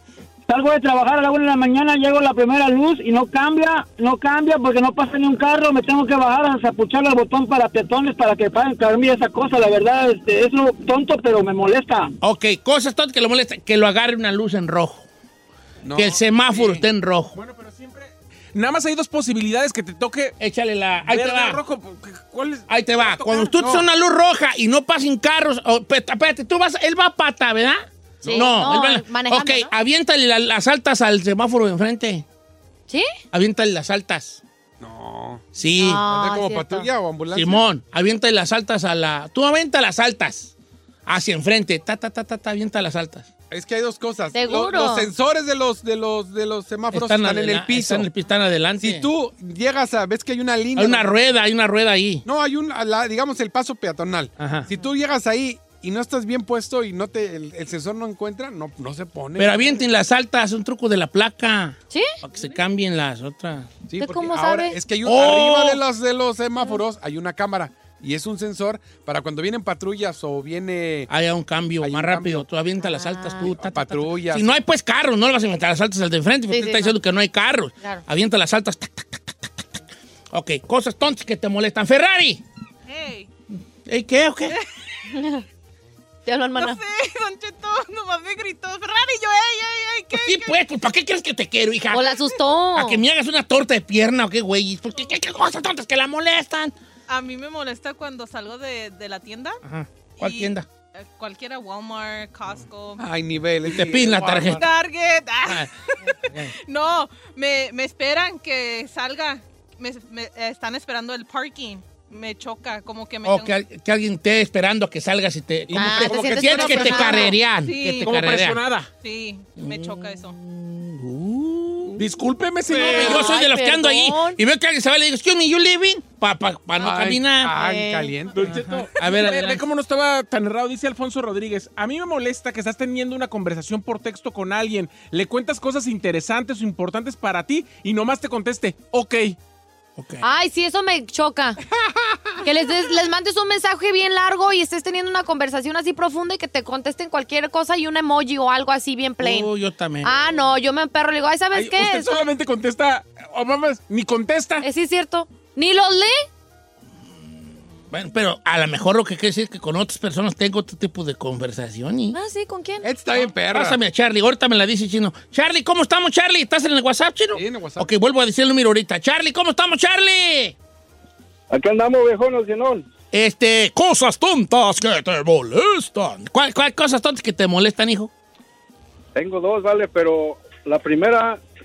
Salgo de trabajar a la una de la mañana, llego a la primera luz y no cambia, no cambia porque no pasa ni un carro, me tengo que bajar a zapuchar el botón para peatones para que paguen cambie esa cosa, la verdad, este, es lo tonto pero me molesta. Ok, cosas tontas que lo molestan. Que lo agarre una luz en rojo. que el semáforo esté en rojo. Nada más hay dos posibilidades que te toque. Échale la. Ahí te verde va. o rojo. ¿Cuál es? Ahí te va. tocar? Cuando tú No. estás en una luz roja y no pasen carros. o- pe- espérate, tú vas. Él va a pata, ¿verdad? Sí. No, No, él va- manejando, Ok, ¿no? aviéntale la- las altas al semáforo de enfrente. ¿Sí? Aviéntale las altas. No. Sí. No, ¿Como Ah, cierto. patrulla o ambulancia? Simón, avienta las altas a la. Tú avienta las altas. Hacia enfrente. Ta, ta, ta, ta, ta, avienta las altas. Es que hay dos cosas. Lo- Seguro. Los, sensores de los, de los, de los semáforos están, en adela- el piso. Están, en el piso, están adelante. Si tú llegas a... ¿Ves que hay una línea? Hay una rueda, hay una rueda ahí. No, hay un, la- digamos, el paso peatonal. Ajá. Si tú llegas ahí y no estás bien puesto y no te, el, el sensor no encuentra, no, no se pone. Pero avienten las altas, un truco de la placa. ¿Sí? Para que se cambien las otras. Sí, ¿Usted porque cómo ahora sabe? Es que hay un- ¡Oh! arriba de los, de los semáforos hay una cámara. y es un sensor para cuando vienen patrullas o viene... Haya un cambio más rápido, tú avienta las altas tú. Patrullas. Si no hay pues carros, no le vas a inventar las altas al de enfrente, porque Sí, usted sí, no. está diciendo que no hay carros. Claro. Avienta las altas. tac, tac, tac, tac, tac, tac, tac. Ok, cosas tontas que te molestan. Ferrari. Hey. ¿Ey, ¿Qué o qué? Te hablo, hermana. No sé, Don Cheto, nomás me gritó Ferrari y yo, ey, ey, ey, ¿qué? Sí, pues, pues, ¿para qué crees que te quiero, hija? O la asustó. ¿A que me hagas una torta de pierna o qué, güey? ¿Por qué, qué, qué cosas tontas que la molestan? A mí me molesta cuando salgo de, de la tienda. Ajá. ¿Cuál y- tienda? eh, Cualquiera, Walmart, Costco. Ay, niveles. Te piden la tarjeta. Target. ah. no, me, me esperan que salga. Me, me, eh, están esperando el parking. Me choca, como que me... O tengo- que, al- que alguien esté esperando que salgas y te... Como, Ah, que- te como que sientes sientes que te presionado. carrerían. Sí. Que te Como carrerían. presionada. Sí, me choca eso. Discúlpeme, señor. Pero yo soy de los que ando ahí y veo que alguien se va y le digo, excuse me, you living? Para pa, pa no Ay, caminar. Eh, ay, caliente. Don Cheto, A ver, ve- ve, adelante. cómo no estaba tan errado. Dice Alfonso Rodríguez, a mí me molesta que estás teniendo una conversación por texto con alguien, le cuentas cosas interesantes o importantes para ti y nomás te conteste, ok. Ay, sí, eso me choca. Que les, des- les mandes un mensaje bien largo y estés teniendo una conversación así profunda y que te contesten cualquier cosa y un emoji o algo así bien plain. Oh, yo también. ah, no, yo me emperro. Le digo, ay, ¿sabes Ay, qué? Usted Eso- solamente contesta, o mamas, ni contesta. eh, sí es cierto. ¿Ni los lee? Bueno, pero a lo mejor lo que quiere decir es que con otras personas tengo otro tipo de conversación y... Ah, sí, ¿con quién? Pásame a Charlie, ahorita me la dice Chino. Charlie, ¿cómo estamos, Charlie? ¿Estás en el WhatsApp, Chino? Sí, en el WhatsApp. Ok, vuelvo a decir el número ahorita. Charlie, ¿cómo estamos, Charlie? Aquí andamos, viejones, llenón. Este, cosas tontas que te molestan. ¿Cuál, cuál cosas tontas que te molestan, hijo? Tengo dos, vale, pero la primera,